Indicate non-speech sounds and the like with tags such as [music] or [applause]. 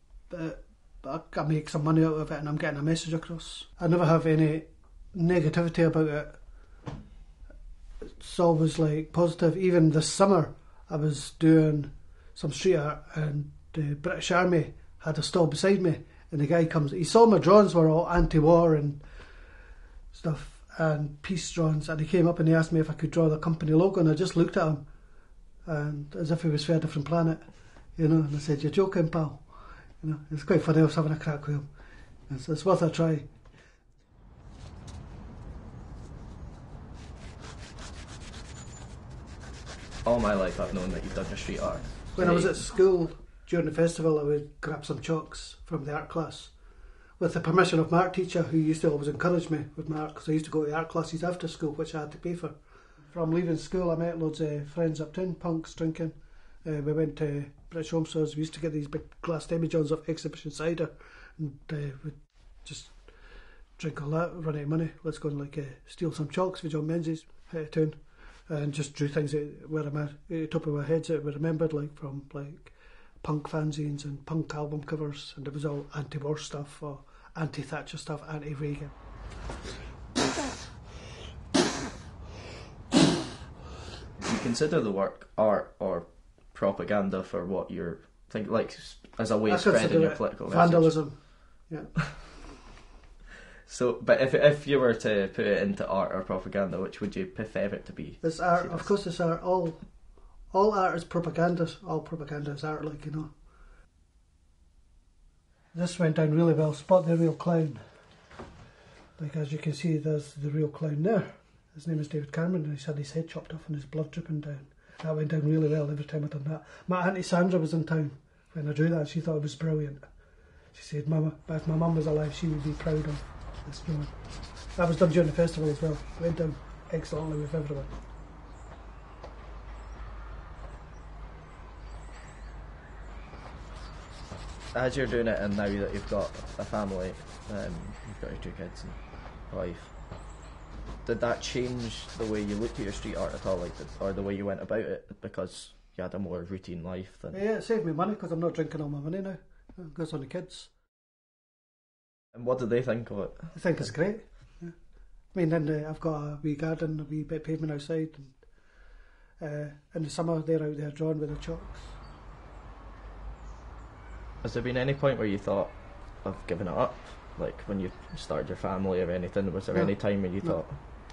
but, but I, I make some money out of it, and I'm getting a message across. I never have any negativity about it. It's always like positive. Even this summer, I was doing some street art, and the British Army had a stall beside me, and the guy comes. He saw my drawings were all anti-war and stuff, and peace drawings, and he came up and he asked me if I could draw the company logo, and I just looked at him, and as if he was from a different planet, you know. And I said, "You're joking, pal." You know, it's quite funny. I was having a crack with him. It's, it's worth a try. All my life I've known that you've done your street art. When I was at school during the festival, I would grab some chalks from the art class with the permission of my art teacher, who used to always encourage me with my art because I used to go to the art classes after school, which I had to pay for. From leaving school, I met loads of friends uptown, punks, drinking. Uh, we went to British Home Stores. We used to get these big glass demijohns of exhibition cider, and uh, we'd just drink all that, run out of money. Let's go and like uh, steal some chalks for John Menzies out of town, and just drew things that were at the top of our heads that we remembered, like from like punk fanzines and punk album covers, and it was all anti-war stuff or anti-Thatcher stuff, anti-Reagan. Do you consider the work art or propaganda for what you're think like as a way of spreading your political message? vandalism. Yeah. [laughs] So, but if if you were to put it into art or propaganda, which would you prefer it to be? This art, of course, this art. All, all art is propaganda. All propaganda is art, like you know. This went down really well. Spot the real clown. Like as you can see, there's the real clown there. His name is David Cameron, and he's had his head chopped off and his blood dripping down. That went down really well every time I done that. My auntie Sandra was in town when I drew that. She thought it was brilliant. She said, "Mama, if my mum was alive, she would be proud of this drawing." That was done during the festival as well. It Went down excellently with everyone. As you're doing it, and now that you've got a family, um, you've got your two kids and wife, did that change the way you looked at your street art at all, like, or the way you went about it, because you had a more routine life than? Yeah, it saved me money because I'm not drinking all my money now. It goes on the kids. And what did they think of it? I think it's great. Yeah. I mean, then uh, I've got a wee garden, a wee bit of pavement outside, and uh, in the summer they're out there drawing with the chalks. Has there been any point where you thought of giving it up, like when you started your family or anything? Was there No. any time when you No. thought,